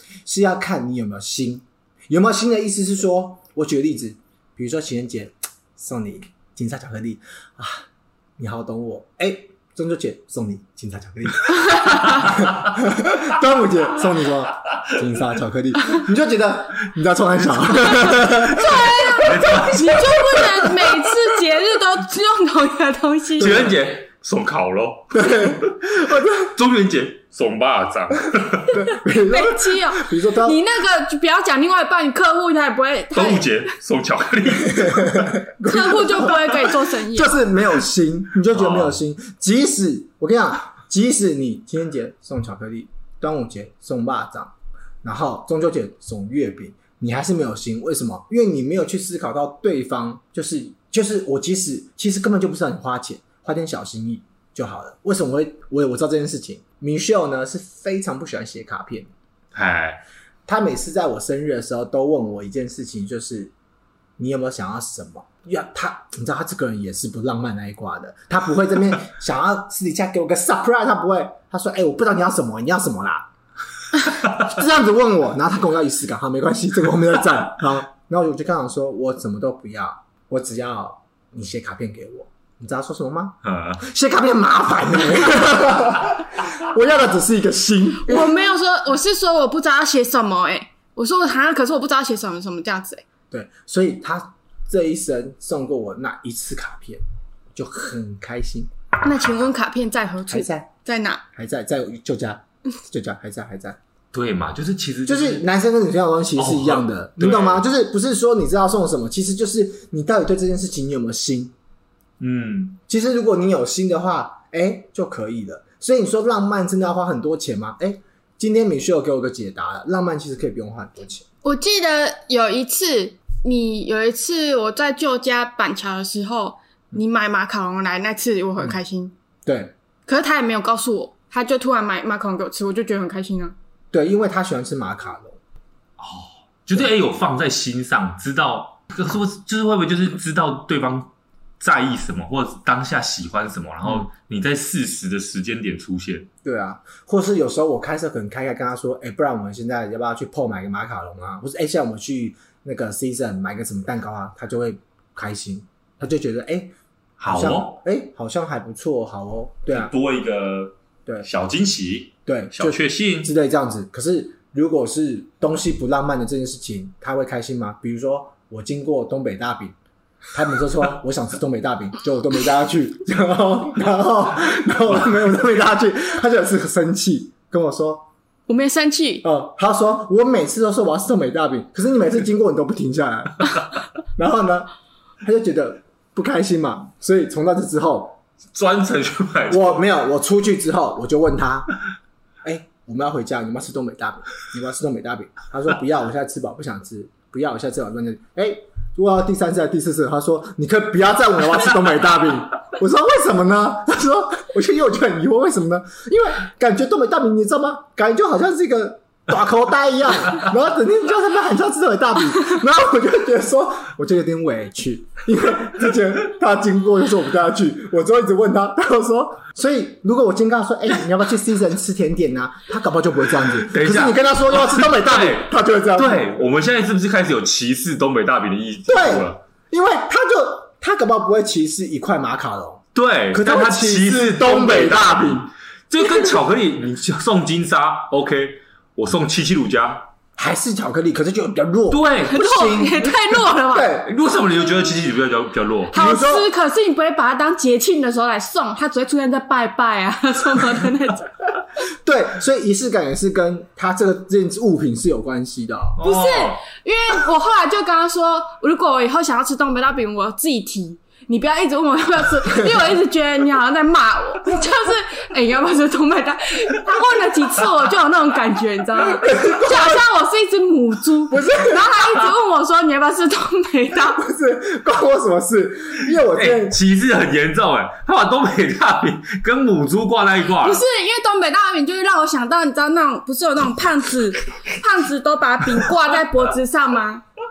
是要看你有没有心，有没有心的意思是说，我举个例子，比如说情人节送你金沙巧克力啊，你好懂我，哎、中秋节送你金沙巧克力， 端午节送你什么金沙巧克力，你就觉得你在冲他笑。对啊，你就不能每次节日都用同一个东 西？情人节送 烤肉，中元节送蚂蚱， 比如北说，七哦，比如说端你那个就不要讲另外一半，你客户他也不会，他端午节送巧克力，客户就不会跟你做生意 就。是没有心，你就觉得没有心。即使我跟你讲，即使你情人节送巧克力，端午节送蚂蚱，然后中秋节送月饼，你还是没有心。为什么？因为你没有去思考到对方，就是就是我，即使其实根本就不是很花钱，花点小心意就好了。为什么我会我我知道这件事情？Michelle 呢是非常不喜欢写卡片的，哎，他每次在我生日的时候都问我一件事情，就是你有没有想要什么？呀，他你知道他这个人也是不浪漫那一挂的，他不会这边想要私底下给我个 surprise，他不会。他说：“哎、我不知道你要什么，你要什么啦？”这样子问我，然后他跟我要仪式感，好，没关系，这个我没有占。好，然后我就跟他说：“我什么都不要，我只要你写卡片给我。”你知道他说什么吗？嗯，写卡片麻烦呢、 我要的只是一个心。我没有说，我是说我不知道要写什么哎、我说我好像，可是我不知道写什么什么这样子哎、对，所以他这一生送过我那一次卡片，就很开心，那请问卡片在何处还？在，在哪？还在，在旧家，旧家还在，还在，对嘛，就是其实就是男生跟女生要的东西是一样的，哦你懂吗？对就是不是说你知道送什么，其实就是你到底对这件事情你有没有心。嗯，其实如果你有心的话，哎、就可以了。所以你说浪漫真的要花很多钱吗？哎、今天米秀给我个解答了，浪漫其实可以不用花很多钱。我记得有一次，你有一次我在旧家板桥的时候，你买马卡龙来，那次我很开嗯心。对可是他也没有告诉我，他就突然买马卡龙给我吃，我就觉得很开心啊。对，因为他喜欢吃马卡龙。就是哎有放在心上，知道，可是我就是会不会就是知道对方在意什么，或者当下喜欢什么，然嗯后你在适时的时间点出现，对啊，或是有时候我开车可能开开跟他说，哎、不然我们现在要不要去 PO 买个马卡龙啊？或是哎、现在我们去那个 Season 买个什么蛋糕啊？他就会开心，他就觉得哎、好像哦，哎、好像还不错，好哦，对啊，多一个对小惊喜、对，小就确幸，之类这样子。可是如果是东西不浪漫的这件事情，他会开心吗？比如说我经过东北大饼。他们就说 我想吃东北大饼，就我都没带他去，然后然后然后我没有都没带他去，他就是生气跟我说我没生气， 哦，他说我每次都说我要吃东北大饼，可是你每次经过你都不停下来，然后呢，他就觉得不开心嘛，所以从那次之后，专程去买我没有，我出去之后我就问他，哎、我们要回家，你们要吃东北大饼，你们要吃东北大饼，他说不要，我现在吃饱不想吃，不要，我现在吃饱不想吃，哎、如果要第三次还是第四次，他说你可以不要再问我要吃东北大饼，我说为什么呢？他说我就因为我就很疑惑，为什么呢？因为感觉东北大饼你知道吗？感觉就好像是一个大口袋一样， 然后整天就在那边喊叫吃东北大饼， 然后我就觉得说，我就有点委屈，因为之前他经过就说我不带他去，我就一直问他，他就说。所以，如果我今天跟他说：“哎、你要不要去 season 吃甜点啊？”他搞不好就不会这样子。等一可下是你跟他说要吃东北大饼 对，他就会这样子。对，我们现在是不是开始有歧视东北大饼的意思对了？，因为他就他搞不好不会歧视一块马卡龙，对，可但他他们歧视视东北北大饼饼，就跟巧克力，你送金沙，OK，我送七七乳加，还是巧克力，可是就比较弱。 对，弱也太弱了吧？对，为什么你就觉得七七乳加比较比较弱？好比如吃，可是你不会把它当节庆的时候来送，它只会出现在拜拜啊什么的那种。对，所以仪式感也是跟他这个这件物品是有关系的、哦。不是因为我后来就跟他说，如果我以后想要吃东北大饼，我自己提。你不要一直问我要不要 吃，因为我一直觉得你好像在骂我，就是哎、你要不要吃东北大？他问了几次，我就有那种感觉，你知道吗？就好像我是一只母猪，不是？然后他一直问我说你要不要吃东北大？不是关我什么事？因为我哎、之前歧视很严重哎、他把东北大饼跟母猪挂在一块，不是，因为东北大饼就会让我想到，你知道那种不是有那种胖子，胖子都把饼挂在脖子上吗？